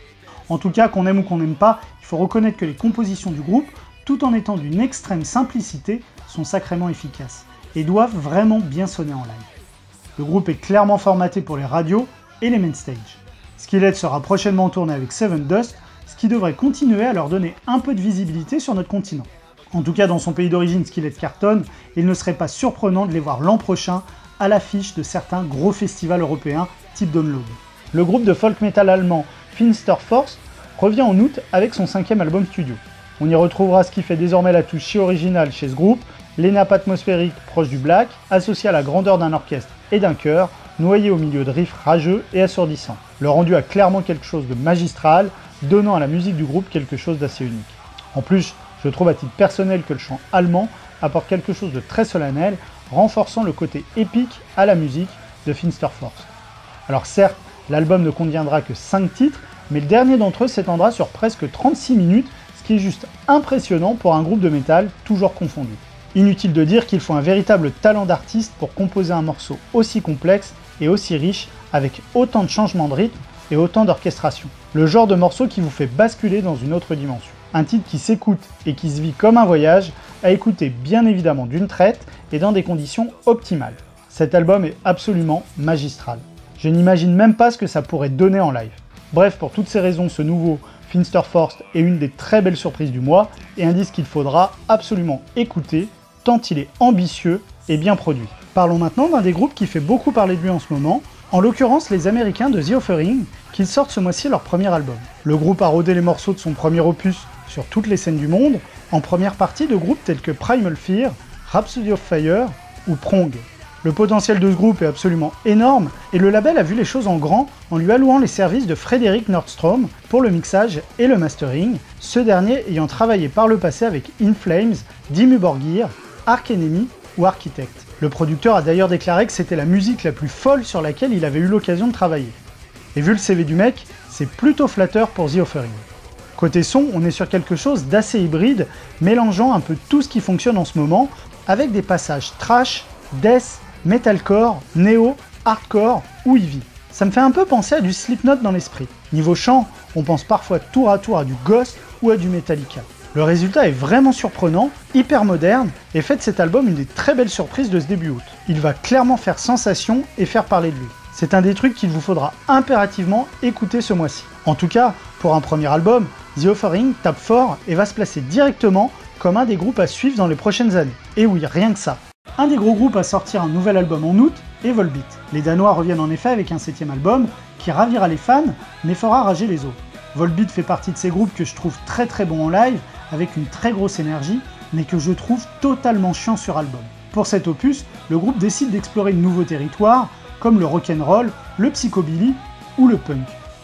En tout cas, qu'on aime ou qu'on n'aime pas, il faut reconnaître que les compositions du groupe, tout en étant d'une extrême simplicité, sont sacrément efficaces et doivent vraiment bien sonner en live. Le groupe est clairement formaté pour les radios et les main stage. Skillet sera prochainement tourné avec Seven Dust, ce qui devrait continuer à leur donner un peu de visibilité sur notre continent. En tout cas, dans son pays d'origine, Skillet cartonne, il ne serait pas surprenant de les voir l'an prochain à l'affiche de certains gros festivals européens type Download. Le groupe de folk metal allemand Finster Force revient en août avec son cinquième album studio. On y retrouvera ce qui fait désormais la touche si originale chez ce groupe, les nappes atmosphériques proches du black, associées à la grandeur d'un orchestre et d'un chœur, noyés au milieu de riffs rageux et assourdissants. Le rendu a clairement quelque chose de magistral, donnant à la musique du groupe quelque chose d'assez unique. En plus, je trouve à titre personnel que le chant allemand apporte quelque chose de très solennel, renforçant le côté épique à la musique de Finster Force. Alors certes, l'album ne contiendra que 5 titres, mais le dernier d'entre eux s'étendra sur presque 36 minutes, ce qui est juste impressionnant pour un groupe de métal toujours confondu. Inutile de dire qu'il faut un véritable talent d'artiste pour composer un morceau aussi complexe et aussi riche avec autant de changements de rythme et autant d'orchestration. Le genre de morceau qui vous fait basculer dans une autre dimension. Un titre qui s'écoute et qui se vit comme un voyage, à écouter bien évidemment d'une traite et dans des conditions optimales. Cet album est absolument magistral. Je n'imagine même pas ce que ça pourrait donner en live. Bref, pour toutes ces raisons, ce nouveau Finster Force est une des très belles surprises du mois et un qu'il faudra absolument écouter tant il est ambitieux et bien produit. Parlons maintenant d'un des groupes qui fait beaucoup parler de lui en ce moment, en l'occurrence les Américains de The Offering, qui sortent ce mois-ci leur premier album. Le groupe a rodé les morceaux de son premier opus sur toutes les scènes du monde, en première partie de groupes tels que Primal Fear, Rhapsody of Fire ou Prong. Le potentiel de ce groupe est absolument énorme et le label a vu les choses en grand en lui allouant les services de Frédéric Nordstrom pour le mixage et le mastering, ce dernier ayant travaillé par le passé avec In Flames, Dimmu Borgir, Ark Enemy ou Architect. Le producteur a d'ailleurs déclaré que c'était la musique la plus folle sur laquelle il avait eu l'occasion de travailler. Et vu le CV du mec, c'est plutôt flatteur pour The Offering. Côté son, on est sur quelque chose d'assez hybride, mélangeant un peu tout ce qui fonctionne en ce moment, avec des passages trash, death, metalcore, néo, hardcore ou heavy. Ça me fait un peu penser à du Slipknot dans l'esprit. Niveau chant, on pense parfois tour à tour à du Ghost ou à du Metallica. Le résultat est vraiment surprenant, hyper moderne, et fait de cet album une des très belles surprises de ce début août. Il va clairement faire sensation et faire parler de lui. C'est un des trucs qu'il vous faudra impérativement écouter ce mois-ci. En tout cas, pour un premier album, The Offering tape fort et va se placer directement comme un des groupes à suivre dans les prochaines années. Et oui, rien que ça. Un des gros groupes à sortir un nouvel album en août est Volbeat. Les Danois reviennent en effet avec un septième album qui ravira les fans mais fera rager les autres. Volbeat fait partie de ces groupes que je trouve très très bons en live avec une très grosse énergie, mais que je trouve totalement chiant sur album. Pour cet opus, le groupe décide d'explorer de nouveaux territoires, comme le rock'n'roll, le psychobilly ou le punk.